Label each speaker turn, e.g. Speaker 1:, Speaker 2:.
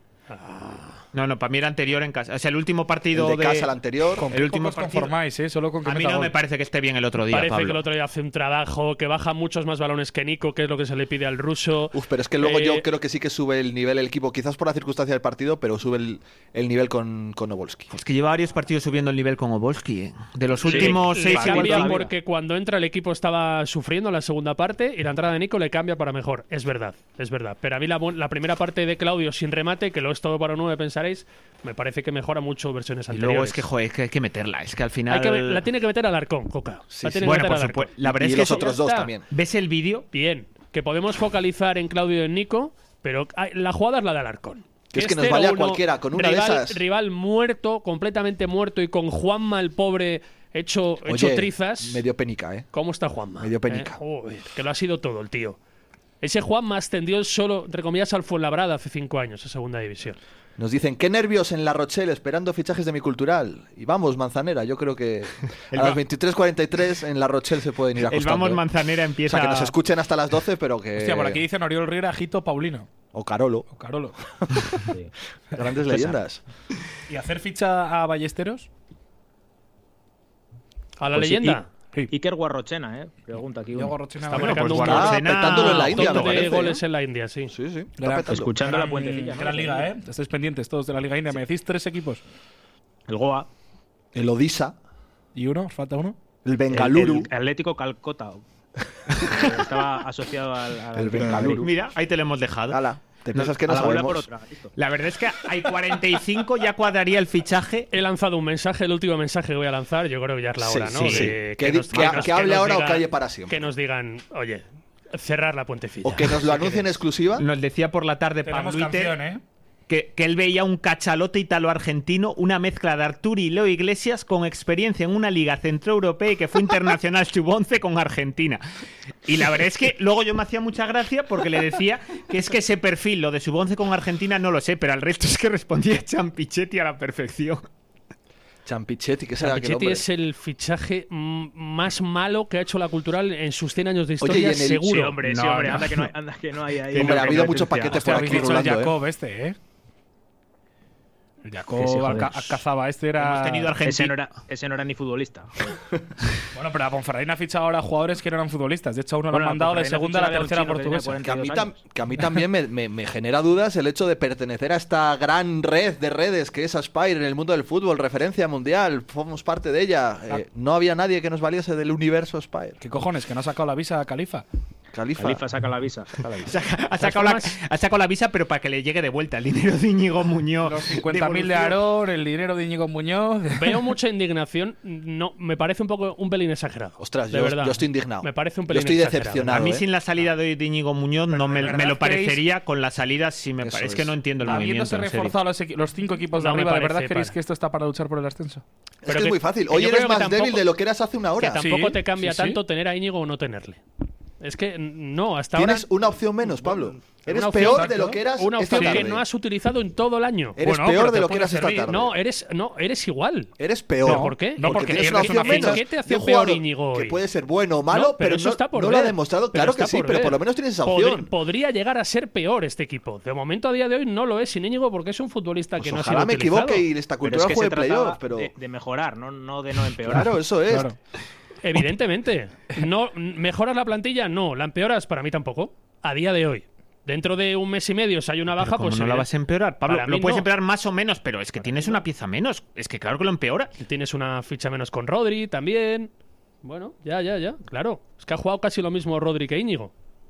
Speaker 1: No, no, para mí el anterior en casa. O sea, el último
Speaker 2: El
Speaker 1: partido
Speaker 2: de
Speaker 1: de.
Speaker 2: casa, el anterior.
Speaker 3: Con
Speaker 1: El
Speaker 3: qué poco
Speaker 1: último
Speaker 3: os
Speaker 1: partido.
Speaker 3: conformáis, ¿eh? Solo con que
Speaker 1: A mí
Speaker 3: meta
Speaker 1: no
Speaker 3: gol.
Speaker 1: me parece que esté bien el otro día,
Speaker 4: Parece
Speaker 1: Pablo.
Speaker 4: que el otro día hace un trabajo, que baja muchos más balones que Nico, que es lo que se le pide al ruso.
Speaker 2: Uf, pero es que luego
Speaker 4: Eh,
Speaker 2: yo creo que sí que sube el nivel el equipo, quizás por la circunstancia del partido, pero sube el, el nivel con, con Novolsky.
Speaker 1: Es que lleva varios partidos subiendo el nivel con Obolski. ¿eh? De los últimos
Speaker 4: le
Speaker 1: seis
Speaker 5: sí,
Speaker 1: cuatro-
Speaker 5: toda
Speaker 4: cambia
Speaker 5: la vida.
Speaker 4: porque cuando entra el equipo estaba sufriendo en la segunda parte y la entrada de Nico le cambia para mejor. Es verdad, es verdad. Pero a mí la, bu- la primera parte de Claudio sin remate, que lo es todo para nueve, pensaréis, me parece que mejora mucho versiones
Speaker 1: Y
Speaker 4: anteriores.
Speaker 1: luego es que, joder, es que hay que meterla. Es que al final.
Speaker 4: Hay que ver- la tiene que meter al arcón, Coca.
Speaker 2: Sí,
Speaker 4: La
Speaker 2: sí.
Speaker 4: tiene que
Speaker 1: Bueno,
Speaker 4: meter
Speaker 1: por
Speaker 4: al arcón.
Speaker 1: supuesto. La verdad
Speaker 2: y
Speaker 1: es que
Speaker 2: los
Speaker 1: eso-
Speaker 2: otros
Speaker 4: ya
Speaker 2: dos
Speaker 4: está.
Speaker 2: también.
Speaker 1: ¿Ves el vídeo?
Speaker 4: Bien, que podemos focalizar en Claudio y en Nico, pero ah, la jugada es la de Alarcón.
Speaker 2: Que es que nos
Speaker 4: cero
Speaker 2: vale a
Speaker 4: uno,
Speaker 2: cualquiera, con una de
Speaker 4: rival,
Speaker 2: esas.
Speaker 4: Rival muerto, completamente muerto y con Juanma el pobre hecho, hecho
Speaker 2: Oye,
Speaker 4: trizas.
Speaker 2: Me dio penica, ¿eh?
Speaker 4: ¿Cómo está Juanma?
Speaker 2: Medio penica.
Speaker 4: Eh, joder, que lo ha sido todo el tío. Ese Juanma ascendió solo, entre comillas, al Fuenlabrada hace cinco años, a segunda división.
Speaker 2: Nos dicen, qué nervios en La Rochelle esperando fichajes de mi cultural. Y vamos, Manzanera, yo creo que a
Speaker 1: El
Speaker 2: las
Speaker 1: va-
Speaker 2: 23.43 en La Rochelle se pueden ir
Speaker 1: El
Speaker 2: acostando.
Speaker 1: Vamos
Speaker 2: ¿eh?
Speaker 1: Manzanera
Speaker 2: O
Speaker 1: empieza.
Speaker 2: sea, que nos escuchen hasta las 12, pero que...
Speaker 3: Hostia, por aquí dicen Oriol Riera, Jito, Paulino.
Speaker 2: O Carolo.
Speaker 3: O Carolo.
Speaker 2: Grandes
Speaker 5: Pues,
Speaker 2: leyendas.
Speaker 5: ah.
Speaker 3: ¿Y hacer ficha a Ballesteros?
Speaker 4: A la
Speaker 5: Pues sí,
Speaker 4: leyenda.
Speaker 3: Sí.
Speaker 5: Iker Guarrochena, ¿eh? Pregunta aquí. uno.
Speaker 3: Diego Rochina.
Speaker 4: Está
Speaker 3: bueno,
Speaker 4: marcando
Speaker 1: pues
Speaker 4: un
Speaker 1: Guardiola
Speaker 2: Ah,
Speaker 4: gol.
Speaker 1: Arsenal,
Speaker 2: petándolo en la India,
Speaker 4: montón
Speaker 2: me
Speaker 4: de
Speaker 2: parece. ¿eh?
Speaker 4: goles en la India, sí.
Speaker 2: Sí, sí. está
Speaker 3: Gran-
Speaker 2: petando.
Speaker 5: escucha- Escuchando la
Speaker 3: gran-
Speaker 5: puentecilla, ¿no?
Speaker 3: Gran liga, ¿eh? Estáis pendientes todos de la liga india. Me decís tres equipos.
Speaker 5: El Goa.
Speaker 2: El Odisa,
Speaker 3: ¿Y uno? ¿Os falta uno?
Speaker 2: el
Speaker 5: el-
Speaker 2: Bengaluru.
Speaker 5: El, Atlético Calcota. que Estaba asociado al. al
Speaker 2: El
Speaker 5: Atlético de
Speaker 2: Bengaluru.
Speaker 5: Madrid.
Speaker 1: Mira, ahí te lo hemos dejado.
Speaker 2: Ala, te piensas que
Speaker 5: A
Speaker 2: no
Speaker 5: la bola por
Speaker 2: sabemos.
Speaker 5: otra. listo.
Speaker 1: La verdad es que hay 45, ya cuadraría el fichaje.
Speaker 4: He lanzado un mensaje, el último mensaje que voy a lanzar. Yo creo que ya es la
Speaker 1: Sí,
Speaker 4: hora, ¿no?
Speaker 1: sí, sí.
Speaker 4: De-
Speaker 2: Que di- que- que hable
Speaker 4: nos
Speaker 2: ahora o
Speaker 4: diga-
Speaker 2: calle para siempre.
Speaker 4: Que nos digan, oye, cerrar la puentecilla.
Speaker 2: O que nos lo anuncie en exclusiva.
Speaker 1: Nos decía por la tarde
Speaker 3: Tenemos
Speaker 1: Pablo
Speaker 3: canción, ¿eh?
Speaker 1: que, que él veía un cachalote italo-argentino, una mezcla de Arturi y Leo Iglesias con experiencia en una liga centroeuropea y que fue internacional sub-11 con Argentina. Y la verdad es que luego yo me hacía mucha gracia porque le decía que es que ese perfil, lo de sub-11 con Argentina, no lo sé, pero al resto es que respondía Champichetti a la perfección.
Speaker 2: Champichetti, que será aquel
Speaker 4: Champichetti
Speaker 2: hombre.
Speaker 4: es el fichaje mm, más malo que ha hecho la cultural en sus 100 años de
Speaker 2: Oye, y en
Speaker 4: historia,
Speaker 2: el-
Speaker 4: seguro.
Speaker 5: Sí, hombre, sí,
Speaker 1: No,
Speaker 5: hombre.
Speaker 1: no.
Speaker 5: Anda, que no hay, anda que no hay ahí.
Speaker 2: Hombre, ha habido
Speaker 5: competencia.
Speaker 2: mucho paquete
Speaker 3: Hostia,
Speaker 2: por
Speaker 3: Este habéis
Speaker 2: aquí
Speaker 3: dicho el
Speaker 2: rulando, ¿eh?
Speaker 3: Jacob este, ¿eh? El Jacob
Speaker 5: Que sí, joder.
Speaker 3: alca- cazaba este era.
Speaker 1: Hemos tenido Argentina.
Speaker 5: Ese no, era, ese no era ni futbolista.
Speaker 3: Bueno, pero la Ponferradina ha fichado ahora jugadores que no eran futbolistas. De hecho, a uno
Speaker 5: Bueno,
Speaker 3: lo
Speaker 5: la
Speaker 3: han mandado de
Speaker 5: Ponferradina
Speaker 3: segunda a la
Speaker 5: fichó la de un
Speaker 3: tercera
Speaker 5: chino que tenía 40.
Speaker 3: portuguesa.
Speaker 2: Que a, mí
Speaker 5: 32
Speaker 2: tam-
Speaker 5: años.
Speaker 2: que a mí también me, me- me genera dudas el hecho de pertenecer a esta gran red de redes que es Aspire en el mundo del fútbol, referencia mundial, formos parte
Speaker 4: Ah.
Speaker 2: de ella. Eh, no había nadie que nos valiese del universo Aspire.
Speaker 3: ¿Qué cojones? Que no ha sacado la visa a Califa.
Speaker 2: Califa.
Speaker 5: Califa saca la visa. saca la visa.
Speaker 1: Saca- ha, sacado la, ha sacado la visa, pero para que le llegue de vuelta el dinero de Íñigo Muñoz.
Speaker 3: Los 50.000 de
Speaker 1: Devolución.
Speaker 3: Aarón, el dinero de Íñigo Muñoz.
Speaker 4: Veo mucha indignación. No, me parece un poco un pelín exagerado.
Speaker 2: Ostras,
Speaker 4: de
Speaker 2: yo,
Speaker 4: verdad.
Speaker 2: yo estoy indignado.
Speaker 4: Me parece un
Speaker 2: Yo
Speaker 4: pelín
Speaker 2: estoy
Speaker 4: exagerado.
Speaker 2: decepcionado.
Speaker 1: A mí
Speaker 2: ¿eh?
Speaker 1: sin la salida de hoy de Íñigo Muñoz no me,
Speaker 3: de
Speaker 1: me
Speaker 3: verdad
Speaker 1: lo
Speaker 3: queréis-
Speaker 1: parecería con la salida si me
Speaker 2: Eso
Speaker 1: parece. Es que
Speaker 2: es.
Speaker 1: no entiendo el movimiento.
Speaker 3: Habiéndose
Speaker 1: en serio.
Speaker 3: reforzado los, equi- los cinco equipos de
Speaker 4: No me
Speaker 3: arriba, ¿de
Speaker 4: parece
Speaker 3: verdad queréis
Speaker 4: para-
Speaker 3: que esto está para luchar por el ascenso?
Speaker 2: es
Speaker 4: Pero
Speaker 2: que es
Speaker 4: que-
Speaker 2: muy fácil.
Speaker 4: que
Speaker 2: Hoy
Speaker 4: yo
Speaker 2: eres
Speaker 4: creo que
Speaker 2: más
Speaker 4: tampoco-
Speaker 2: débil de lo que eras hace una
Speaker 4: Que
Speaker 2: hora.
Speaker 4: tampoco
Speaker 3: Sí,
Speaker 4: te cambia
Speaker 3: sí, sí.
Speaker 4: tanto tener a Íñigo o no tenerle. Es que mm, no, hasta
Speaker 2: Tienes
Speaker 4: ahora.
Speaker 2: una opción menos, Pablo. Eres
Speaker 4: una opción,
Speaker 2: peor
Speaker 3: exacto.
Speaker 2: de lo que eras
Speaker 4: Una
Speaker 2: esta
Speaker 4: opción que
Speaker 2: tarde.
Speaker 4: no has utilizado en todo el año.
Speaker 2: Eres
Speaker 3: Bueno,
Speaker 2: peor
Speaker 3: pero
Speaker 2: de
Speaker 3: te
Speaker 2: lo que
Speaker 3: puedes
Speaker 2: eras esta
Speaker 3: servir.
Speaker 2: tarde.
Speaker 4: No, eres, no, eres igual.
Speaker 2: Eres peor.
Speaker 4: No, ¿por qué?
Speaker 3: No, porque
Speaker 2: tienes
Speaker 3: pierdes
Speaker 2: una
Speaker 3: una
Speaker 2: opción
Speaker 3: fecha.
Speaker 2: menos.
Speaker 3: ¿Qué
Speaker 4: te
Speaker 2: de
Speaker 4: hace
Speaker 2: un jugador
Speaker 4: peor, Íñigo,
Speaker 2: Que
Speaker 4: hoy?
Speaker 2: puede ser bueno o malo,
Speaker 4: No,
Speaker 2: pero,
Speaker 4: eso
Speaker 2: no,
Speaker 4: está por
Speaker 2: no lo ha
Speaker 4: ver.
Speaker 2: demostrado.
Speaker 4: Pero
Speaker 2: claro
Speaker 4: está
Speaker 2: que sí,
Speaker 4: por
Speaker 2: pero
Speaker 4: ver.
Speaker 2: por lo menos tienes esa
Speaker 4: Podri-
Speaker 2: opción.
Speaker 4: podría llegar a ser peor este equipo. De momento, a día de hoy, no lo es sin Íñigo porque es un futbolista
Speaker 2: Pues
Speaker 4: que no ha
Speaker 2: ojalá
Speaker 4: sido
Speaker 2: me
Speaker 4: utilizado.
Speaker 2: equivoque y esta
Speaker 5: Pero es
Speaker 2: cultura
Speaker 5: que se
Speaker 2: juegue
Speaker 5: trataba
Speaker 2: playoff, pero.
Speaker 5: de, de mejorar, no, no de no empeorar.
Speaker 2: Claro, eso es.
Speaker 3: Claro.
Speaker 4: Evidentemente. No, ¿Mejoras la plantilla? No. ¿La empeoras? Para mí tampoco. A día de hoy. Dentro de un mes y medio, si hay una
Speaker 1: Pero
Speaker 4: baja,
Speaker 1: como
Speaker 4: pues.
Speaker 1: no la
Speaker 4: evidente-
Speaker 1: vas a empeorar, Pablo.
Speaker 4: Para mí
Speaker 1: Lo puedes
Speaker 4: no.
Speaker 1: empeorar más o menos, pero es que tienes una pieza menos. Es que claro que lo empeora.
Speaker 4: Tienes una ficha menos con Rodri también. Bueno, ya, ya, ya. Claro. Es que ha jugado casi lo mismo Rodri que Íñigo.